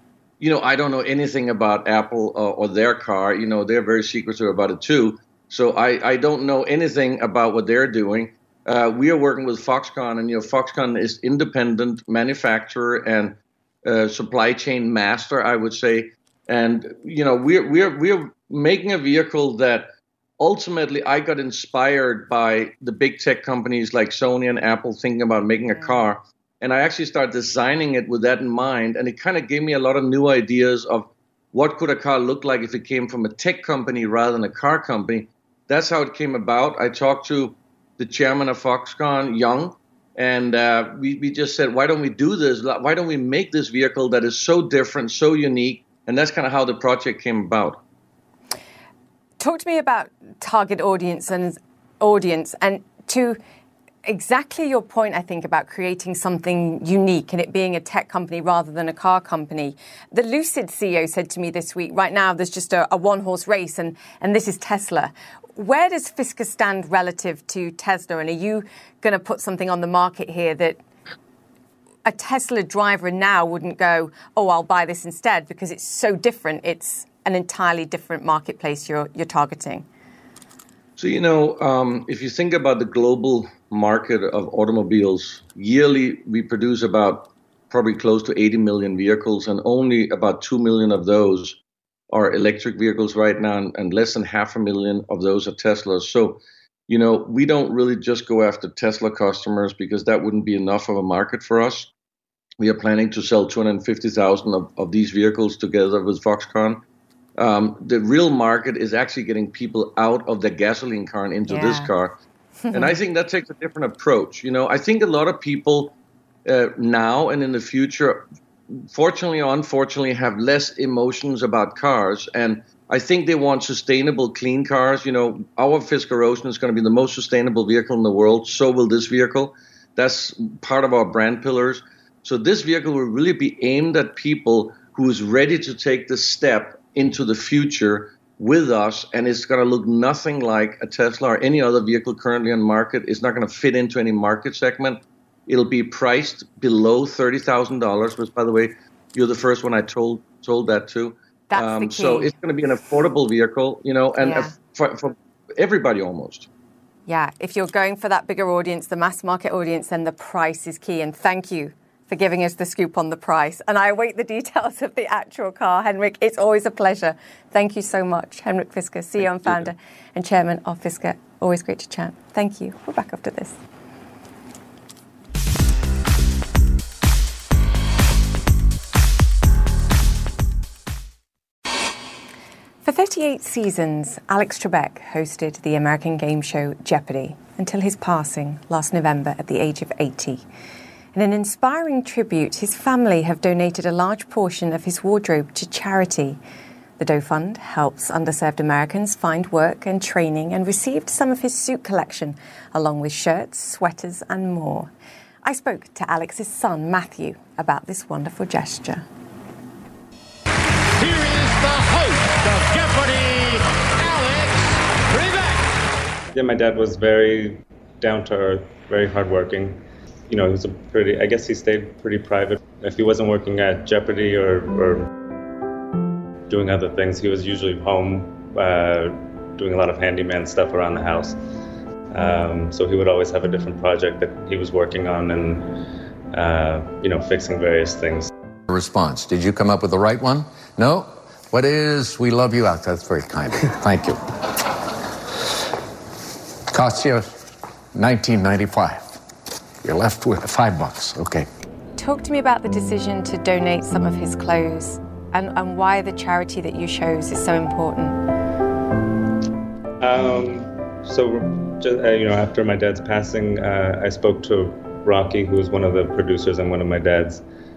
You know, I don't know anything about Apple uh, or their car. You know, they're very secretive about it too. So I, I don't know anything about what they're doing. Uh, we are working with Foxconn, and you know Foxconn is independent manufacturer and uh, supply chain master, I would say. And you know we're we're we're making a vehicle that ultimately I got inspired by the big tech companies like Sony and Apple thinking about making a car, and I actually started designing it with that in mind. And it kind of gave me a lot of new ideas of what could a car look like if it came from a tech company rather than a car company that's how it came about. I talked to the chairman of Foxconn, Young, And uh, we, we just said, why don't we do this? Why don't we make this vehicle that is so different, so unique? And that's kind of how the project came about. Talk to me about target audience and audience, and to exactly your point, I think, about creating something unique and it being a tech company rather than a car company. The Lucid CEO said to me this week, right now there's just a, a one horse race and, and this is Tesla. Where does Fisker stand relative to Tesla? And are you going to put something on the market here that a Tesla driver now wouldn't go, oh, I'll buy this instead because it's so different. It's an entirely different marketplace you're, you're targeting. So, you know, um, if you think about the global market of automobiles, yearly we produce about probably close to 80 million vehicles, and only about 2 million of those are electric vehicles right now, and less than half a million of those are Teslas. So, you know, we don't really just go after Tesla customers because that wouldn't be enough of a market for us. We are planning to sell 250,000 of, of these vehicles together with Foxconn. Um, the real market is actually getting people out of the gasoline car and into yeah. this car. and I think that takes a different approach. You know, I think a lot of people uh, now and in the future, fortunately or unfortunately, have less emotions about cars. And I think they want sustainable, clean cars. You know, our Fisker Ocean is going to be the most sustainable vehicle in the world. So will this vehicle. That's part of our brand pillars. So this vehicle will really be aimed at people who is ready to take the step into the future with us, and it's going to look nothing like a Tesla or any other vehicle currently on market. It's not going to fit into any market segment. It'll be priced below thirty thousand dollars. Which, by the way, you're the first one I told told that to. That's um, the key. So it's going to be an affordable vehicle, you know, and yeah. for, for everybody almost. Yeah, if you're going for that bigger audience, the mass market audience, then the price is key. And thank you for giving us the scoop on the price. And I await the details of the actual car. Henrik, it's always a pleasure. Thank you so much. Henrik Fisker, CEO and founder and chairman of Fisker. Always great to chat. Thank you. We're back after this. For 38 seasons, Alex Trebek hosted the American game show Jeopardy until his passing last November at the age of 80. In an inspiring tribute, his family have donated a large portion of his wardrobe to charity. The Doe Fund helps underserved Americans find work and training and received some of his suit collection, along with shirts, sweaters, and more. I spoke to Alex's son, Matthew, about this wonderful gesture. Here is the host of Jeopardy, Alex Trebek. Yeah, my dad was very down to earth, very hardworking you know, he was a pretty, I guess he stayed pretty private. If he wasn't working at Jeopardy or, or doing other things, he was usually home uh, doing a lot of handyman stuff around the house. Um, so he would always have a different project that he was working on and, uh, you know, fixing various things. Response Did you come up with the right one? No? What is We Love You Out? That's very kind. Thank you. Cost you 1995. You're left with five bucks. Okay. Talk to me about the decision to donate some of his clothes and, and why the charity that you chose is so important. Um, so, just, uh, you know, after my dad's passing, uh, I spoke to Rocky, who was one of the producers and one of my dad's